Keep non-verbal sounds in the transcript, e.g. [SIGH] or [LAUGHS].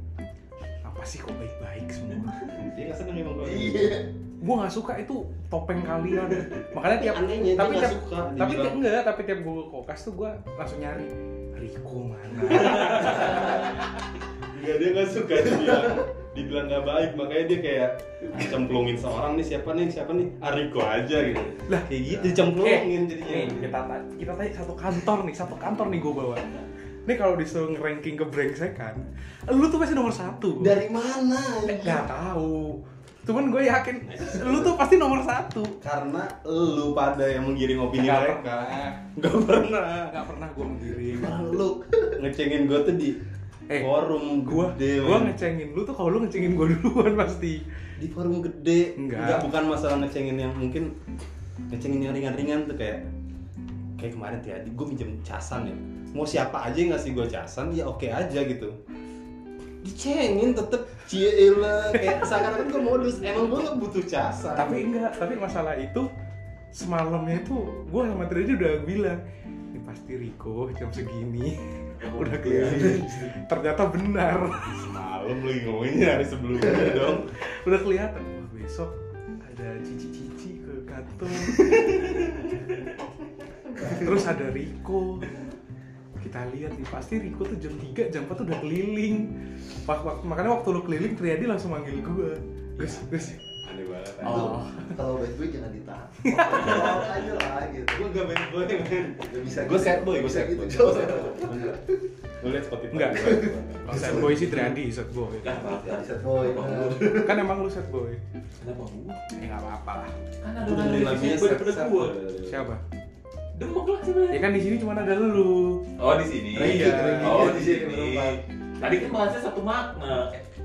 apa sih kok baik-baik semua. Dia kasar kan memang Iya. gue nggak suka itu topeng kalian. Makanya tiap Anehnya, dia tapi nggak tiap suka, dia tapi bilang. tiap- enggak tapi tiap gue kokas tuh gue langsung nyari Riko [LAUGHS] mana. Enggak dia nggak suka dia bilang dibilang nggak baik makanya dia kayak cemplungin seorang nih siapa nih siapa nih Ariko aja gitu Lah, kayak gitu dicemplungin jadinya Nih, kita ta- kita tanya satu kantor nih, satu kantor nih gue bawa. Nih kalau disuruh ngeranking ke brengsekan, lu tuh pasti nomor satu. Dari mana? anjing? Gak tahu. Cuman gue yakin lu tuh pasti nomor satu. karena lu pada yang menggiring opini Nggak mereka nggak pernah Gak pernah gue menggiring. lu ngecengin gue tuh di Eh, forum Gue gede gue men. ngecengin lu tuh kalau lu ngecengin gue duluan pasti. di forum gede Enggak. bukan masalah ngecengin yang mungkin ngecengin yang ringan-ringan tuh kayak kayak kemarin tuh ya gue minjem casan ya mau siapa aja yang ngasih gue casan ya oke aja gitu dicengin tetep cie lah kayak seakan-akan gue modus emang gue gak butuh casan Tapi enggak, tapi masalah itu semalamnya itu gue sama Tredi udah bilang ini pasti Riko jam segini udah kelihatan ternyata benar semalam lu ngomongnya hari sebelumnya dong udah kelihatan wah besok ada cici-cici ke kantor terus ada Riko kita lihat nih pasti Riko tuh jam 3 jam 4 udah Iya. keliling Pak- pak- makanya waktu lu keliling Triadi langsung manggil gua Gus Gus aneh banget Itu, Oh. kalau bad boy jangan ditahan Orang aja lah gitu gue gak bad boy men Gak bisa gue sad Nah, boy gue bisa sad boy gitu gue Jo. sad boy. Lu liat Spotify Enggak. gua. Kalau sad boy sih Triandi Oh, set boy. Kan Ya, apa? bisa boy Kenapa bener. gua? Kan emang lu set boy. Kenapa gua? Ya enggak apa-apa lah. Kan ada Tuh, orang beli yang lagunya lebih sad, daripada sad gua. boy. Siapa? Demok lah Ya sebenarnya. kan di sini cuma ada lu. Oh di sini. Iya. Oh di Di sini, sini. berempat. Tadi kan bahasnya satu [LAUGHS] makna.